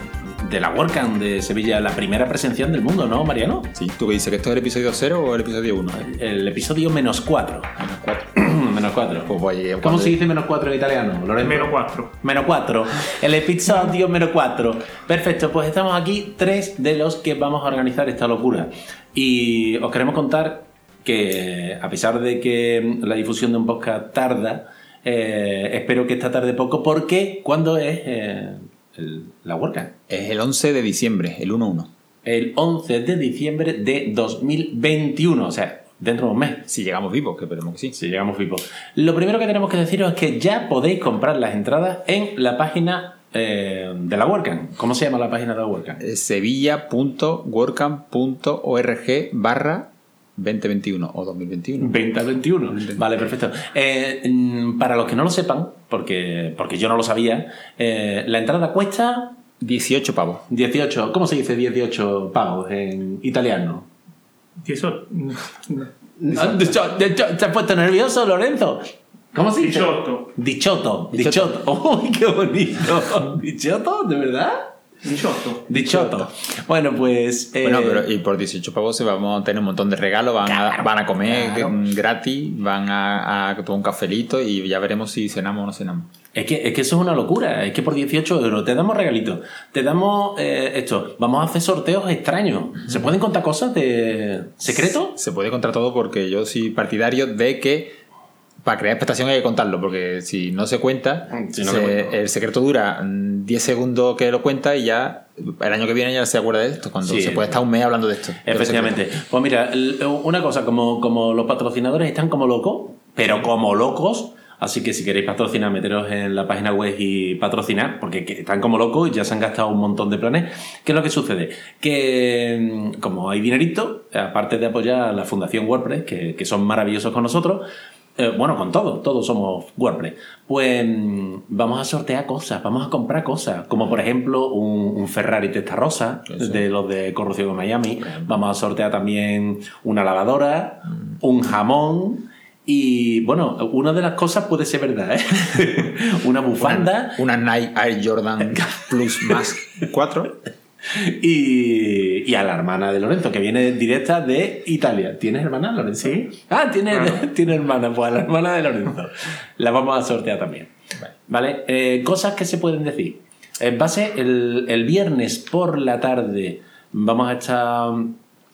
de la WordCamp de Sevilla, la primera presencial del mundo, ¿no, Mariano? Sí, ¿tú dices que esto es el episodio 0 o el episodio 1? El, el episodio menos 4. Menos 4. menos 4. Pues vaya, ¿Cómo se dice menos 4 en italiano, Lorenzo? Menos 4. Menos 4. El episodio menos 4. Perfecto, pues estamos aquí tres de los que vamos a organizar esta locura. Y os queremos contar que a pesar de que la difusión de un podcast tarda, eh, espero que esta tarde poco, porque ¿cuándo es eh, el- la WordCamp? Es el 11 de diciembre, el 1-1. El 11 de diciembre de 2021, o sea, dentro de un mes. Si llegamos vivos, que esperemos que sí. Si llegamos vivos. Lo primero que tenemos que deciros es que ya podéis comprar las entradas en la página eh, de la WordCamp. ¿Cómo se llama la página de la WordCamp? Eh, Sevilla.wordcamp.org barra 2021 o 2021. 2021. Vale, perfecto. Eh, mm, para los que no lo sepan, porque, porque yo no lo sabía, eh, la entrada cuesta 18 pavos. 18. ¿Cómo se dice 18 pavos en italiano? Y eso. mm, Ah, dicho- dicho- ¿Te has puesto nervioso, Lorenzo? ¿Cómo se dice? Dichoto. Dichoto. Dichoto. ¡Uy, qué bonito! ¿Dichoto? ¿De verdad? Dichoto. Dichoto. Bueno, pues. eh, Bueno, pero y por 18 pavos se vamos a tener un montón de regalos, van, a, van a comer claro. mm, gratis, van a, a tomar un cafelito y ya veremos si cenamos o no cenamos. es, que, es que eso es una locura. Es que por 18 euros te damos regalitos, te damos eh, esto. Vamos a hacer sorteos extraños. ¿Se pueden contar cosas de secreto? Se puede contar todo porque yo soy partidario de que para crear expectación hay que contarlo, porque si no se cuenta, Mm, Si no se- se cuenta. el secreto dura mm, 10 segundos que lo cuenta y ya el año que viene ya se acuerda de esto, cuando Sí. se puede estar un mes hablando de esto. de los Efectivamente. Pues mira, l- una cosa, como, como los patrocinadores están como locos, pero como locos. Así que si queréis patrocinar, meteros en la página web y patrocinar, porque que- están como locos y ya se han gastado un montón de planes. ¿Qué es lo que sucede? Que mm, como hay dinerito, aparte de apoyar a la Fundación WordPress, que, que son maravillosos con nosotros, eh, bueno, con todo, todos somos WordPress. Pues mm, vamos a sortear cosas, vamos a comprar cosas, como por ejemplo un, un Ferrari Testarossa Eso. de los de Corrupción en Miami. Vamos a sortear también una lavadora, Mm. un jamón y, bueno, una de las cosas puede ser verdad, ¿eh? una bufanda secretos. Una Nike Air Jordan Plus más 4. y, y a la hermana de Lorenzo, que viene directa de Italia. ¿Tienes hermana, Lorenzo? Sí. Ah, tiene, Claro. tiene hermana, pues a la hermana de Lorenzo. La vamos a sortear también. Vale. ¿Vale? Eh, cosas que se pueden decir. En base, el, el viernes por la tarde vamos a estar...